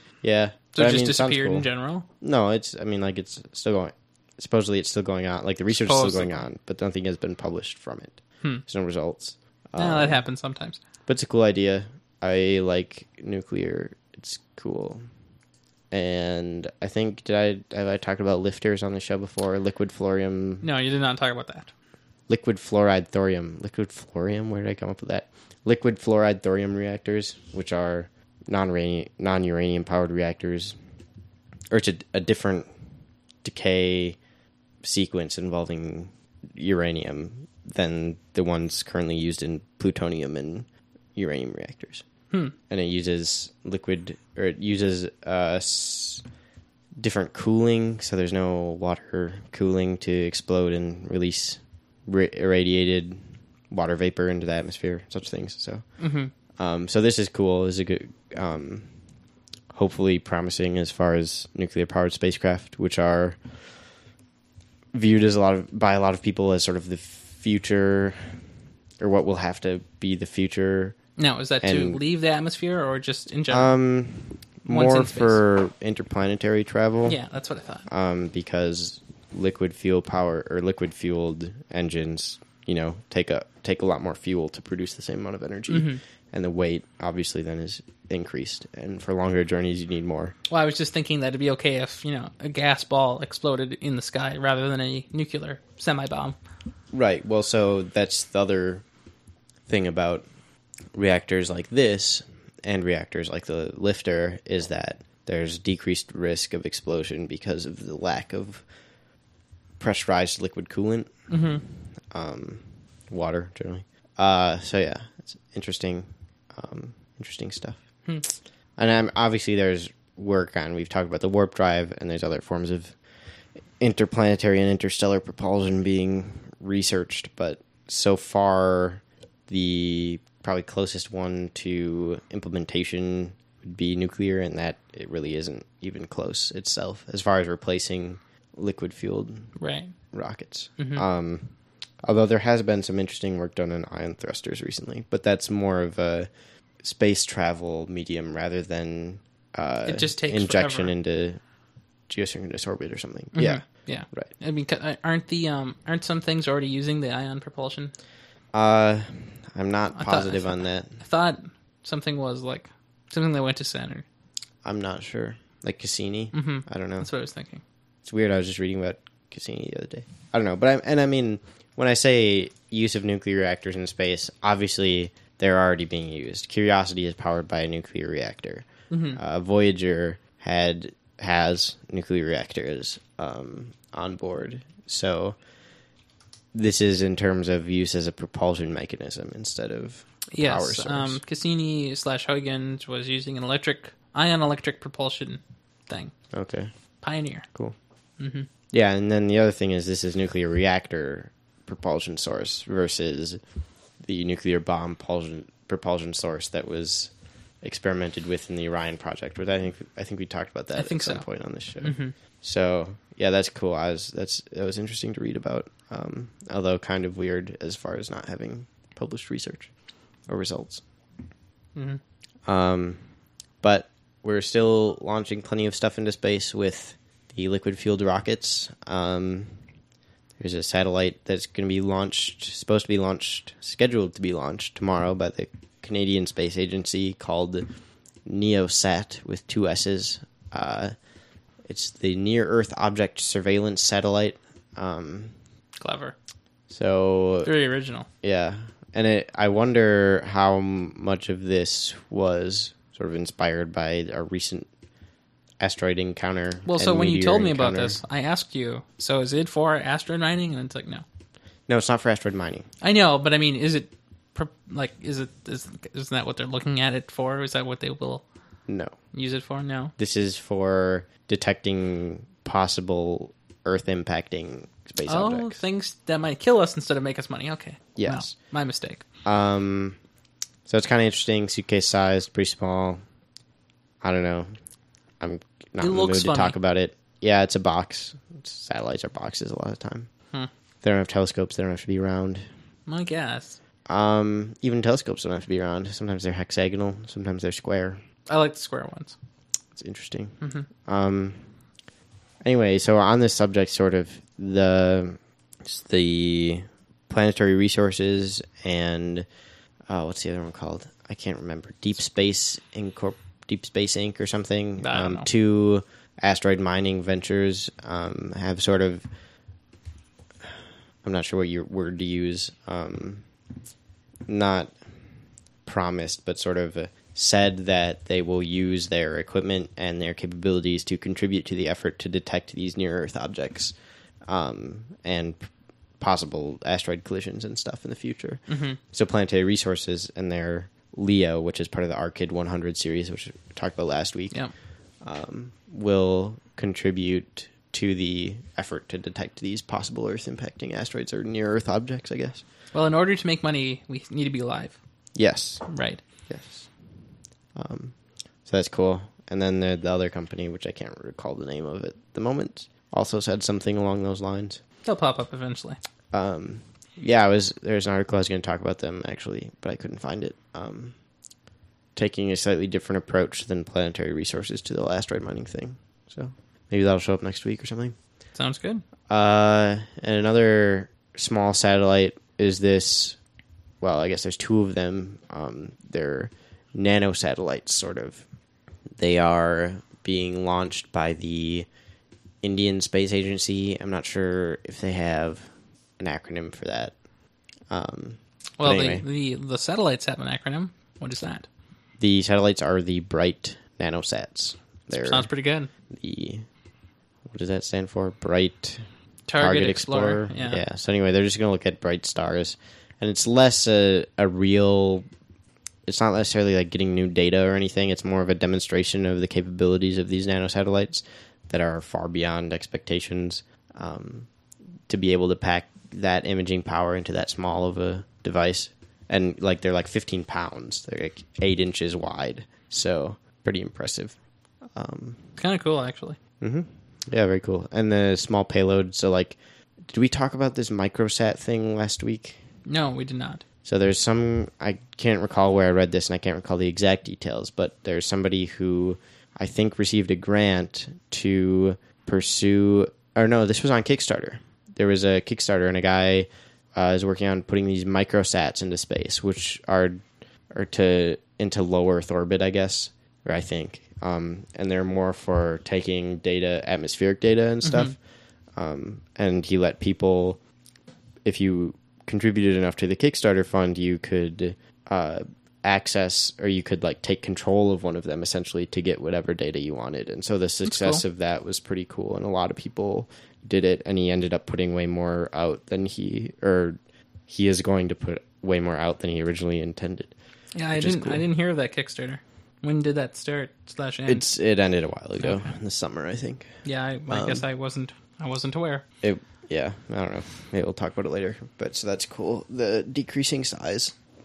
Yeah. So but it I just mean, sounds disappeared cool. in general. No, it's I mean like it's still going. supposedly it's still going on. Like the research is still Supposedly. going on, but nothing has been published from it. Hmm. There's no results. No, that happens sometimes. But it's a cool idea. I like nuclear. It's cool. And I think did I have I talked about lifters on the show before? Liquid fluorium, No, you did not talk about that. liquid fluoride thorium, liquid fluorium. Where did I come up with that? Liquid fluoride thorium reactors, which are non non uranium powered reactors, or it's a, a different decay sequence involving uranium than the ones currently used in plutonium and uranium reactors. And it uses liquid, or it uses uh, s- different cooling, so there's no water cooling to explode and release ra- irradiated water vapor into the atmosphere, such things. So, Mm-hmm. um, so this is cool. This is a good, um, hopefully promising as far as nuclear powered spacecraft, which are viewed as a lot of by a lot of people as sort of the future or what will have to be the future Now, is that to And- leave the atmosphere or just in general? um Once more in space. for interplanetary travel yeah, that's what I thought. um because liquid fuel power or liquid fueled engines you know take a take a lot more fuel to produce the same amount of energy and the weight obviously then is increased and for longer journeys you need more Well, I was just thinking that it'd be okay if you know a gas ball exploded in the sky rather than a nuclear semi bomb. Right. Well, so that's the other thing about reactors like this and reactors like the lifter is that there's decreased risk of explosion because of the lack of pressurized liquid coolant, mm-hmm. um, water generally. Uh, so yeah, it's interesting, um, interesting stuff. And um, obviously, there's work on. We've talked about the warp drive, and there's other forms of interplanetary and interstellar propulsion being researched, but so far the probably closest one to implementation would be nuclear, and that it really isn't even close itself as far as replacing liquid fueled Right. rockets. Mm-hmm. Um, although there has been some interesting work done on ion thrusters recently, but that's more of a space travel medium rather than uh, It just takes injection forever. Mm-hmm. into geosynchronous orbit or something. Yeah. Yeah. Right. I mean, ca- aren't the um aren't some things already using the ion propulsion? Uh, I'm not thought- I positive on that. I thought something was like something that went to Saturn. I'm not sure. Like Cassini. Mm-hmm. I don't know. That's what I was thinking. It's weird. I was just reading about Cassini the other day. I don't know, but I and I mean, when I say use of nuclear reactors in space, obviously they're already being used. Curiosity is powered by a nuclear reactor. Mm-hmm. Uh, Voyager had has nuclear reactors um, on board, so this is in terms of use as a propulsion mechanism instead of power Yes. source. Um, Cassini slash Huygens was using an electric ion electric propulsion thing. okay. Pioneer. Cool. Mm-hmm. Yeah, and then the other thing is this is nuclear reactor propulsion source versus the nuclear bomb propulsion propulsion source that was experimented with in the Orion project. But I think I think we talked about that I think at some so. Mm-hmm. point on this show. So yeah, that's cool. I was that's that was interesting to read about, um, although kind of weird as far as not having published research or results. Mm-hmm. Um, but we're still launching plenty of stuff into space with the liquid fueled rockets. Um, there's a satellite that's going to be launched, supposed to be launched, scheduled to be launched tomorrow by the Canadian Space Agency called NEOSAT with two S's. Uh, it's the Near Earth Object Surveillance Satellite. Um, Clever. so Very original. yeah, and it, I wonder how m- much of this was sort of inspired by our recent asteroid encounter. Well, and so when you meteor told me about encounter. this, I asked you, so is it for asteroid mining? And it's like, no. no, it's not for asteroid mining. I know, but I mean, is it pro- like is it is isn't that what they're looking at it for? Is that what they will No, use it for? No. this is for detecting possible Earth impacting space Oh, objects. things that might kill us instead of make us money. Okay. Yes. Wow, my mistake. Um, so it's kind of interesting. Suitcase sized, pretty small. I don't know. I'm It not in the mood looks to talk funny. about it. Yeah, it's a box. Satellites are boxes a lot of the time. Hmm. They don't have telescopes. They don't have to be round. My guess. Um, even telescopes don't have to be round. Sometimes they're hexagonal. Sometimes they're square. I like the square ones. Mm-hmm. It's interesting. Um, anyway, so on this subject, sort of, the it's the planetary resources and oh, what's the other one called? I can't remember. Deep Space Incorp, Deep Space Inc. or something. I don't Um, know. two asteroid mining ventures um, have sort of. I'm not sure what your word to use. Um, not promised, but sort of uh, said that they will use their equipment and their capabilities to contribute to the effort to detect these near Earth objects um, and p- possible asteroid collisions and stuff in the future. So, Planetary Resources and their LEO, which is part of the ARCID 100 series, which we talked about last week, Yeah. will contribute to the effort to detect these possible Earth impacting asteroids or near Earth objects, I guess. Well, in order to make money, we need to be alive, Yes. right? Yes. Um, so that's cool. And then the, the other company, which I can't recall the name of at the moment, also said something along those lines. They'll pop up eventually. Um, yeah, I was there's an article I was going to talk about them actually, but I couldn't find it. Um, taking a slightly different approach than planetary resources to the asteroid mining thing. So maybe that'll show up next week or something. Sounds good. Uh, and another small satellite is this. Well, I guess there's two of them. Um, they're nano satellites, sort of. They are being launched by the Indian Space Agency. I'm not sure if they have an acronym for that. Um, Well, anyway. the, the the satellites have an acronym. What is that? the satellites are the Bright Nanosats. They're Sounds pretty good. the what does that stand for? Bright Target, Explorer. Yeah. So anyway, they're just going to look at bright stars, and it's less a a real. It's not necessarily like getting new data or anything. It's more of a demonstration of the capabilities of these nanosatellites that are far beyond expectations. Um, to be able to pack that imaging power into that small of a device, and like they're like 15 pounds. They're like eight inches wide. So pretty impressive. It's kind of cool, actually. Yeah, very cool. And the small payload. So, like, did we talk about this microsat thing last week? No, we did not. So there's some I can't recall where I read this, and I can't recall the exact details, but there's somebody who I think received a grant to pursue. Or no, this was on Kickstarter. There was a Kickstarter, and a guy uh, is working on putting these microsats into space, which are are to into low Earth orbit, I guess, or I think, um, and they're more for taking data, atmospheric data, and stuff. Um, and he let people if you contributed enough to the Kickstarter fund, you could uh, access or you could like take control of one of them essentially to get whatever data you wanted. And so the success cool. of that was pretty cool, and a lot of people did it. And he ended up putting way more out than he or he is going to put way more out than he originally intended. Yeah, I Which is didn't. I cool. didn't hear of that Kickstarter. When did that start? Slash end? It's it ended a while ago in the summer, I think. yeah, I, I um, guess I wasn't. I wasn't aware. It yeah, I don't know. Maybe we'll talk about it later. But so that's cool. The decreasing size.